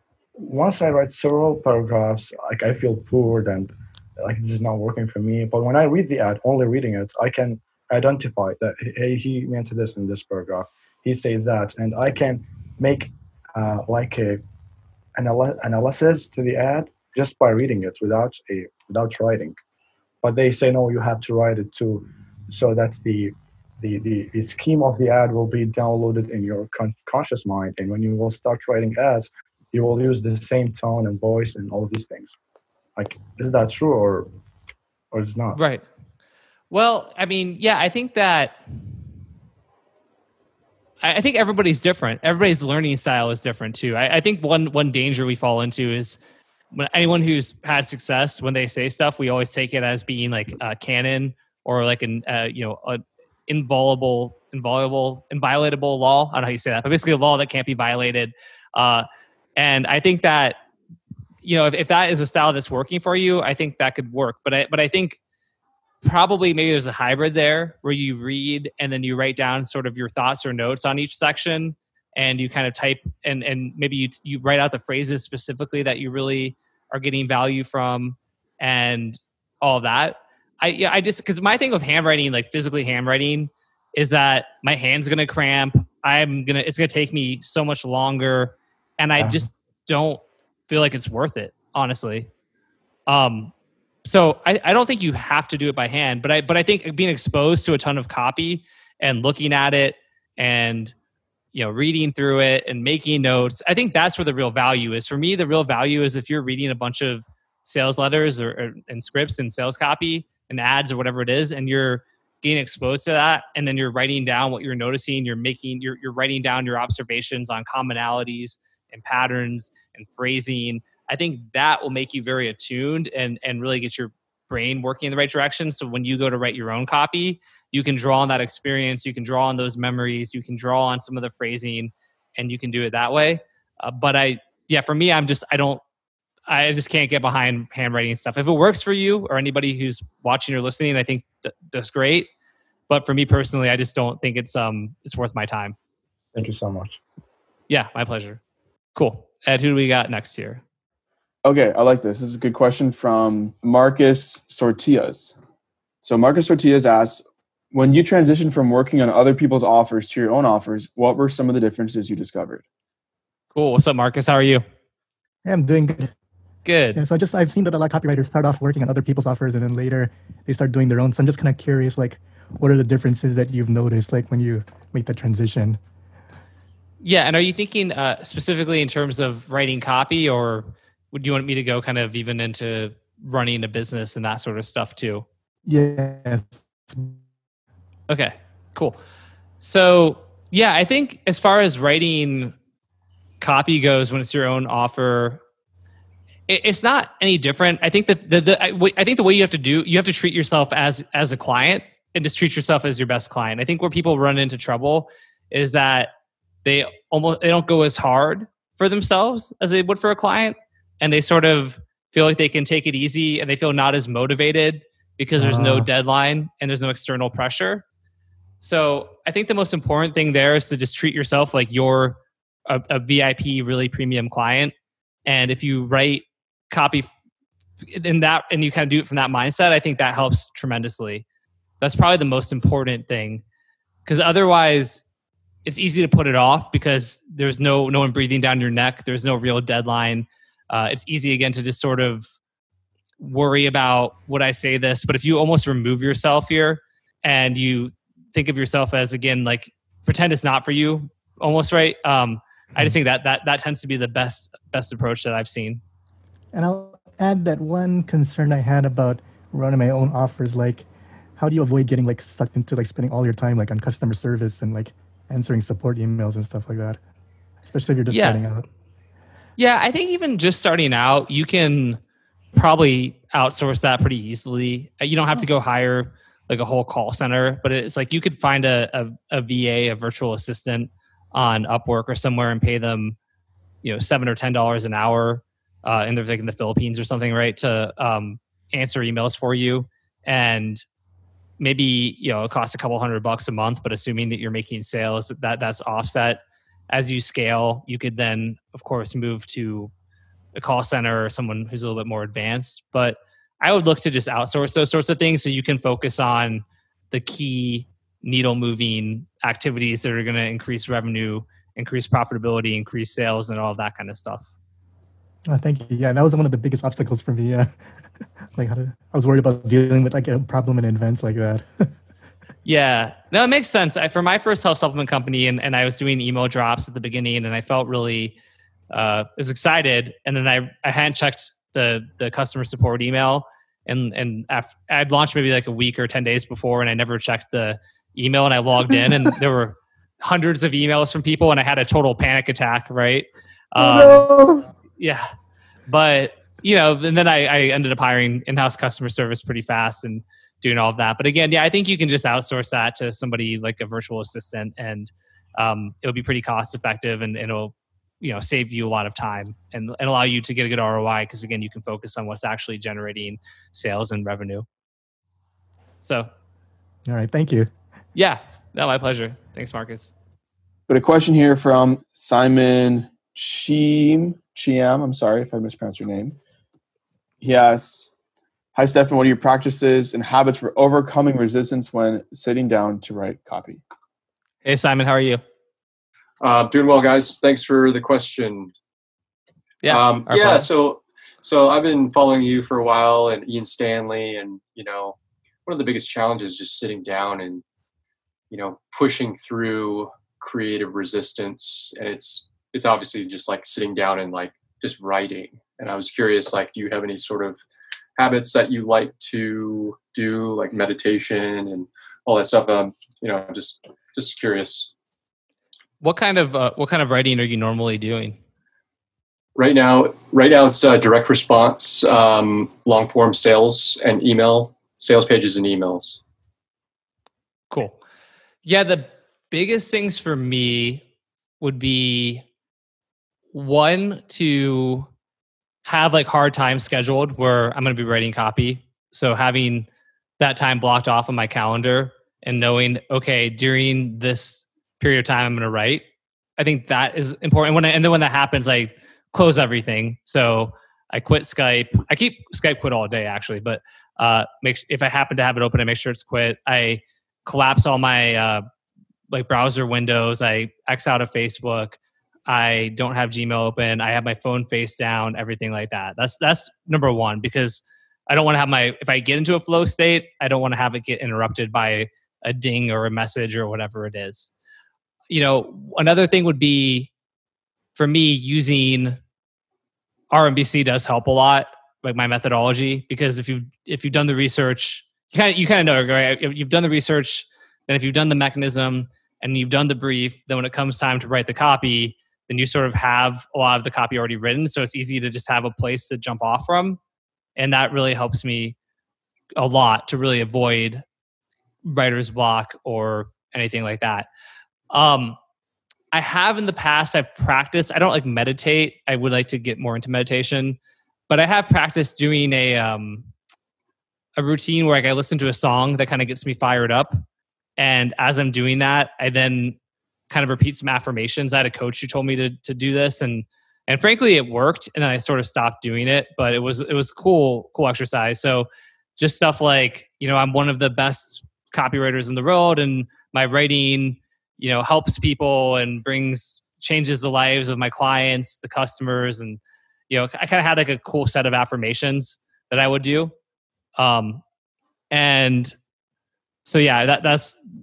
once I write several paragraphs, like I feel poor and like this is not working for me. But when I read the ad, only reading it, I can identify that hey, he meant this in this paragraph. He said that, and I can make uh, like a anal- analysis to the ad just by reading it without a without writing. But they say no, you have to write it too, so that the the, the, the scheme of the ad will be downloaded in your con- conscious mind, and when you will start writing ads, you will use the same tone and voice and all these things. Like, is that true or or it's not? Right. Well, I mean, yeah, I think that I I think everybody's different. Everybody's learning style is different too. I, I think one one danger we fall into is when anyone who's had success when they say stuff, we always take it as being like a canon or like an uh, you know a inviolable, inviolable, inviolatable law. I don't know how you say that, but basically a law that can't be violated. Uh, and I think that you know if, if that is a style that's working for you, I think that could work. But I but I think probably maybe there's a hybrid there where you read and then you write down sort of your thoughts or notes on each section and you kind of type and and maybe you you write out the phrases specifically that you really are getting value from and all that. I yeah i just because my thing with handwriting like physically handwriting is that my hand's gonna cramp. I'm gonna it's gonna take me so much longer and i Uh-huh. just don't feel like it's worth it honestly. Um so I, I don't think you have to do it by hand but i but i think being exposed to a ton of copy and looking at it and you know reading through it and making notes. I think that's where the real value is. For me the real value is if you're reading a bunch of sales letters or, or and scripts and sales copy and ads or whatever it is and you're getting exposed to that and then you're writing down what you're noticing you're making you're, you're writing down your observations on commonalities and patterns and phrasing i think that will make you very attuned and and really get your brain working in the right direction. So when you go to write your own copy you can draw on that experience you can draw on those memories you can draw on some of the phrasing and you can do it that way. Uh, but i yeah for me i'm just i don't i just can't get behind handwriting stuff. If it works for you or anybody who's watching or listening i think th- that's great. But for me personally i just don't think it's um it's worth my time. Thank you so much. yeah my pleasure. Cool. Ed who do we got next here Okay, I like this. This is a good question from Marcus Sortias. So Marcus Sortias asks, when you transitioned from working on other people's offers to your own offers, what were some of the differences you discovered? cool what's up marcus how are you Yeah, I'm doing good. good Yeah, so I just I've seen that a lot of copywriters start off working on other people's offers and then later they start doing their own. So I'm just kind of curious, like, what are the differences that you've noticed, like when you make the transition? Yeah, and are you thinking uh, specifically in terms of writing copy, or would you want me to go kind of even into running a business and that sort of stuff too? Yes. Okay, cool. So yeah, I think as far as writing copy goes, when it's your own offer, it's not any different. I think that the, the I, think the way you have to do you have to treat yourself as as a client and just treat yourself as your best client. I think where people run into trouble is that they almost they don't go as hard for themselves as they would for a client, and they sort of feel like they can take it easy and they feel not as motivated because there's no Ah. deadline and there's no external pressure. So I think the most important thing there is to just treat yourself like you're a, a VIP, really premium client. And if you write copy in that and you kind of do it from that mindset, I think that helps tremendously. That's probably the most important thing. Because otherwise it's easy to put it off because there's no no one breathing down your neck. There's no real deadline. Uh, it's easy again to just sort of worry about would I say this, but if you almost remove yourself here and you think of yourself as again like pretend it's not for you, almost right. Um, I just think that that that tends to be the best best approach that I've seen. And I'll add that one concern I had about running my own offers, like how do you avoid getting like sucked into like spending all your time like on customer service and like answering support emails and stuff like that, especially if you're just Yeah. starting out. Yeah, I think even just starting out, you can probably outsource that pretty easily. Uh, You don't have to go hire like a whole call center, but it's like you could find a, a, a VA, a virtual assistant on Upwork or somewhere and pay them, you know, seven or ten dollars an hour, uh, and they're like in the Philippines or something, right? To um, answer emails for you, and maybe you know it costs a couple hundred bucks a month, but assuming that you're making sales, that that's offset as you scale, you could then, of course, move to a call center or someone who's a little bit more advanced. But I would look to just outsource those sorts of things so you can focus on the key needle moving activities that are going to increase revenue, increase profitability, increase sales, and all that kind of stuff. Oh, thank you. Yeah, that was one of the biggest obstacles for me. Yeah, like to, I was worried about dealing with like a problem in advance like that. Yeah, no, it makes sense. I, for my first health supplement company, and, and I was doing email drops at the beginning, and I felt really uh, was excited, and then I I hadn't checked the the customer support email, and and after, I'd launched maybe like a week or ten days before, and I never checked the email, and I logged in, and there were hundreds of emails from people, and I had a total panic attack. Right? Um, yeah but you know and then I, I ended up hiring in-house customer service pretty fast and doing all of that but again yeah i think you can just outsource that to somebody like a virtual assistant and um, it'll be pretty cost effective and it'll you know save you a lot of time and, and allow you to get a good roi because again you can focus on what's actually generating sales and revenue so All right, thank you. yeah no my pleasure thanks marcus But a question here from Simon Chim Chiam. I'm sorry if I mispronounced your name. He asks, "Hi Stefan, what are your practices and habits for overcoming resistance when sitting down to write copy?" hey simon how are you Uh, doing well, guys. Thanks for the question. yeah um, yeah. pleasure. So, so I've been following you for a while, and Ian Stanley, and you know, one of the biggest challenges is just sitting down and you know pushing through creative resistance, and it's it's obviously just like sitting down and like just writing. And I was curious, like, do you have any sort of habits that you like to do, like meditation and all that stuff? Um, you know, just just curious. What kind of uh, what kind of writing are you normally doing? Right now, right now it's uh, direct response, um, long form sales, and email sales pages and emails. Cool. Yeah, the biggest things for me would be one to have like hard time scheduled where I'm going to be writing copy. So having that time blocked off on my calendar and knowing, okay, during this period of time, I'm going to write. I think that is important. When I, and then when that happens, I close everything. So I quit Skype. I keep Skype quit all day actually, but uh, make if I happen to have it open, I make sure it's quit. I collapse all my uh, like browser windows. I X out of Facebook. I don't have Gmail open. I have my phone face down. Everything like that. That's that's number one because I don't want to have my if I get into a flow state, I don't want to have it get interrupted by a ding or a message or whatever it is. You know, another thing would be for me using RMBC does help a lot, like my methodology, because if you if you've done the research, you kind of you kind of know, right? If you've done the research, then if you've done the mechanism and you've done the brief, then when it comes time to write the copy, then you sort of have a lot of the copy already written, so it's easy to just have a place to jump off from, and that really helps me a lot to really avoid writer's block or anything like that. Um, I have in the past, I've practiced, I don't like meditate. I would like to get more into meditation, but I have practiced doing a, um, a routine where like I listen to a song that kind of gets me fired up. And as I'm doing that, I then kind of repeat some affirmations. I had a coach who told me to, to do this and, and frankly it worked. And then I sort of stopped doing it, but it was, it was cool, cool exercise. So just stuff like, you know, I'm one of the best copywriters in the world and my writing you know helps people and brings changes the lives of my clients the customers and you know i kind of had like a cool set of affirmations that i would do um and so yeah that that's